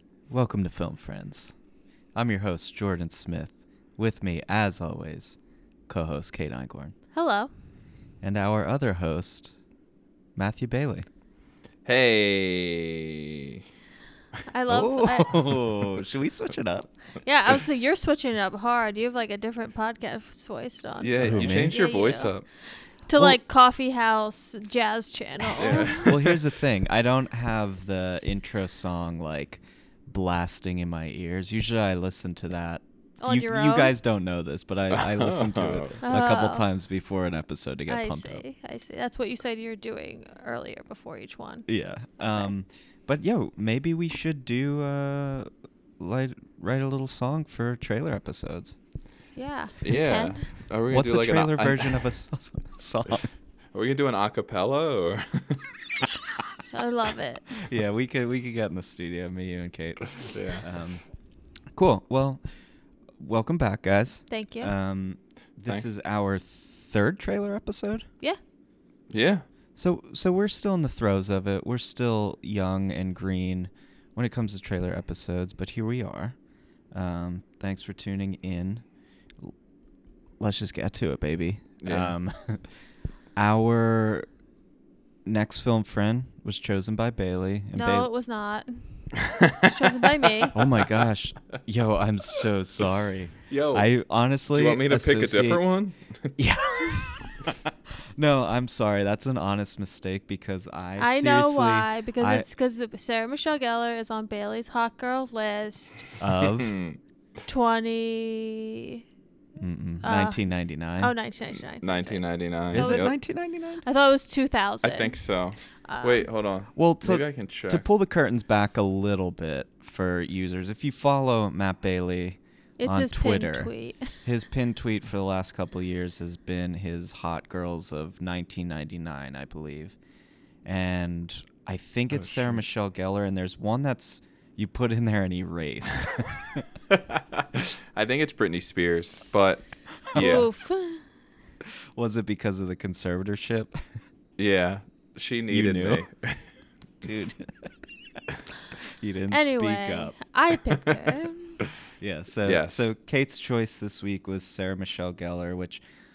welcome to Film Friends. I'm your host, Jordan Smith. With me, as always, co host Kate Einkorn. Hello. And our other host, Matthew Bailey. Hey. I love. I, Oh, should we switch it up? yeah, I was like, you're switching up hard. You have like a different podcast voice on. Yeah, Who, you me? changed your Yeah, you voice do. up. To Well- like Coffee House Jazz Channel. Yeah. well, here's the thing I don't have the intro song like blasting in my ears. Usually I listen to that. On you, your you own? guys don't know this, but I, I listen to it a couple Oh. times before an episode to get I pumped up. see. I see. That's what you said you were doing earlier before each one. Yeah. Um, but yo, maybe we should do uh, like write a little song for trailer episodes. Yeah. you Yeah. can. Are we gonna What's do a like an trailer a- an- version of a s- song? Are we gonna do an acapella or? I love it. yeah, we could we could get in the studio, me, you, and Kate. Yeah. Um, cool. Well, welcome back, guys. Thank you. Um, this Thanks. is our third trailer episode. yeah. yeah. So so we're still in the throes of it. We're still young and green when it comes to trailer episodes, but here we are. Um, thanks for tuning in. L- Let's just get to it, baby. Yeah. Um, our next film friend was chosen by Bailey. No, Bail- it was not. Chosen by me. Oh my gosh, yo, I'm so sorry. Yo. I honestly. Oh. do you want me to pick a associate- different one? Yeah. no, I'm sorry. That's an honest mistake because I. I, know seriously- why because I- it's because Sarah Michelle Gellar is on Bailey's hot girl list of Hmm. 20 Mm-mm. Uh, 1999. oh 1999 that's right. 1999. Is That it was- 1999? I thought it was 2000 I think so. Um, Wait, hold on. Well, to, Maybe I can check. to pull the curtains back a little bit for users, if you follow Matt Bailey It's on his pin Twitter, tweet. his pin tweet for the last couple of years has been his hot girls of 1999, I believe. And I think Oh, it's Sarah shoot. Michelle Gellar, and there's one that's you put in there and erased. I think it's Britney Spears, but yeah, Oof. Was it because of the conservatorship? yeah, she needed knew. me. Dude. you didn't speak Anyway, up. I picked her. Yeah. So Yes. so Kate's choice this week was Sarah Michelle Gellar, which